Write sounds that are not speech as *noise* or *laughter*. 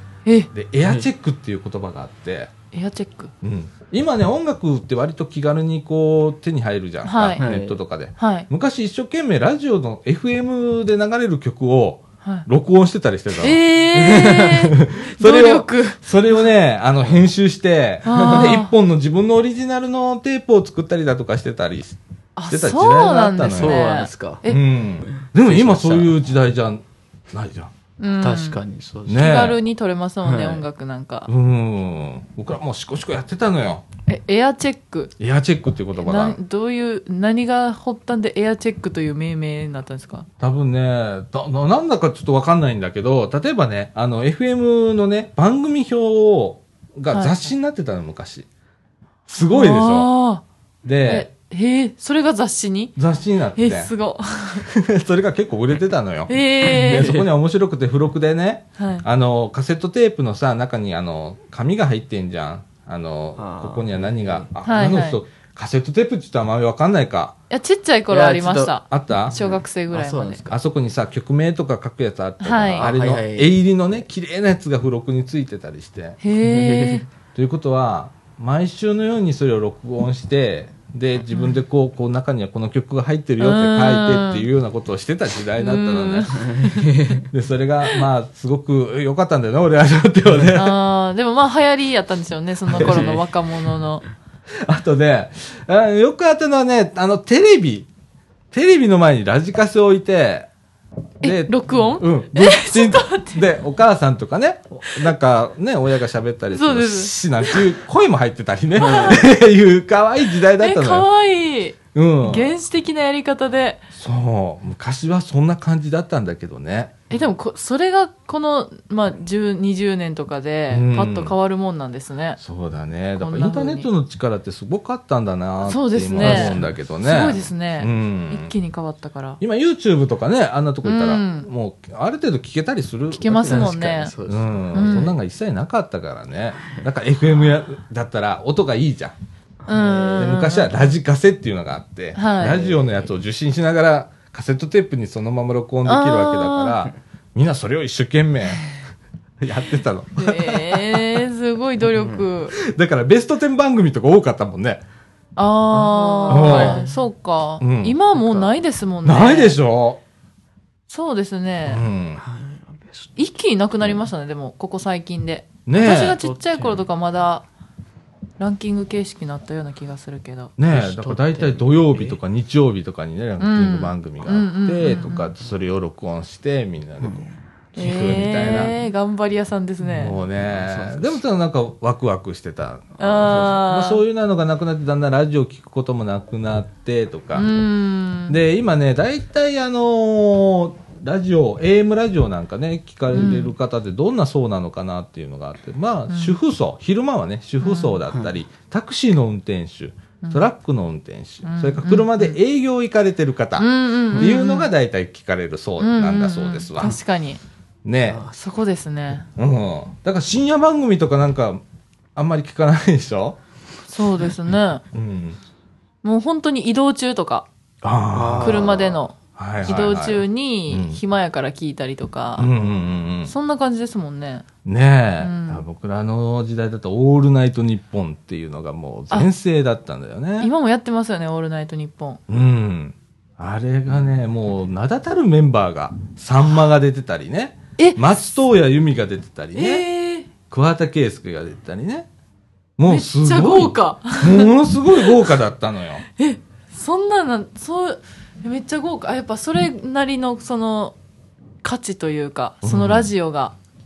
え、で、エアチェックっていう言葉があって、エアチェック。うん今ね、音楽って割と気軽にこう手に入るじゃん、はいネットとかで。はい。昔一生懸命ラジオの FM で流れる曲をはい録音してたりしてたのええ *laughs* それ努を力。それをね、あの、編集して、で、あー一本の自分のオリジナルのテープを作ったりだとかしてたりしあ、出た時代そうがあなっんたのよですそうなんねで。すか。えうん。でも今そういう時代じゃないじゃん。うん確かにそうですね気軽に撮れますもんね、はい音楽なんかう。ん。僕らもうシコシコやってたのよ。え、エアチェック。エアチェックっていう言葉なが。んどういう、何が発端でエアチェックという命名になったんですか多分ね、だななんだかちょっとわかんないんだけど、例えばね、あの、FM のね、番組表を、がはい雑誌になってたの、昔。すごいでしょ。あーでえ、、へえ、それが雑誌に雑誌になってえ、て、すご *laughs* それが結構売れてたのよ。えで、えそこには面白くて付録でね、はい。あの、カセットテープのさ、中にあの、紙が入ってんじゃん。あの、あーここには何が、あ、はいはい今の人、カセットテープって言ったらあまりわかんないか。いや、ちっちゃい頃ありました。あった小学生ぐらあいそうなんまで。ですか。あそこにさ、曲名とか書くやつあったじゃんはいあれの、あはいはい絵入りのね、綺麗なやつが付録についてたりして。へ *laughs* え。ということは、毎週のようにそれを録音して、で、自分でこう、こう中にはこの曲が入ってるよって書いてっていうようなことをしてた時代だったのね。で、それが、まあ、すごく良かったんだよね、俺は *laughs* にとってはね。ああ、でもまあ流行りやったんですよね、その頃の若 *laughs* 者の。あとね、あよくあったのはね、あの、テレビ。テレビの前にラジカセを置いて、え、録音うん。 *laughs* え、ちょっと待って。で、お母さんとかね、なんかね、親が喋ったりすそうるですし、なんていう声も入ってたりね、って *laughs* いう可愛い時代だっえ、たのかよ。わいい。うん。原始的なやり方で。そう。昔はそんな感じだったんだけどね。え、でもこ、それがこの、まあ、10、20年とかでうん、パッと変わるもんなんですね。そうだね。だかこらイんなン風ターにネットの力ってすごかったんだなってそうですね今思うんだけどね。すごいですうね。ん。一気に変わったから。今 YouTube とかね、あんなとこ行ったら、うんもうある程度聞けたりする。、聞けますもんねそううんですそねんうんなんが一切なかったからね。だから FM やだったら音がいいじゃん。うでん。昔はラジカセっていうのがあって、はいラジオのやつを受信しながらカセットテープにそのまま録音できるわけだから、みんなそれを一生懸命 *laughs* やってたの。えー、すごい努力。だからベスト10番組とか多かったもんね。あはあ、いそうか。うん今はもうないですもんね。ないでょ。しょ、そうですうね。ん。一気になくなりましたね、でも、ここ最近で。ねえ。私がちっちゃい頃とかまだ、ランキング形式になったような気がするけど。ねえ、だから大体土曜日とか日曜日とかにね、ランキング番組があっうんうんうんうて、んとか、それを録音して、みんなでこう、聞くみたいな。えー、頑張り屋さんですね。もうそうねそ、うでもただなんかワクワクしてた。まあああ。そうういうのがなくなって、だんだんラジオ聞くこともなくなってとか。ん。で、今ね、大体あのーラジオ、AM ラジオなんかね、聞かれる方ってどんな層なのかなっていうのがあって、まあ、主婦層、昼間はね、主婦層だったり、タクシーの運転手、トラックの運転手、うんそれから車で営業行かれてる方、うんうんうんっていうのが大体聞かれる層なんだそうですわ。んんん確かに。ね。そこですね。うん。だから深夜番組とかなんか、あんまり聞かないでしょそうですね。うん。もう本当に移動中とか、あー車でのあ。はいはい、はい。移動中うんに暇やから聞いたりとか、うんうんうんそんな感じですもんね。うん。ねえ。うんだから僕らの時代だと、オールナイトニッポンっていうのがもう全盛だったんだよね。今もやってますよね、オールナイトニッポン。うん。あれがね、もう名だたるメンバーが、さんまが出てたりね。え松任谷由実が出てたりね。ええ桑田佳祐が出てたりね。もめうっすごい。ちゃ豪。華。ものすごい豪華だったのよ。そんなの、そう、めっちゃ豪華。あ、やっぱそれなりの、その、価値というか、そのラジオが、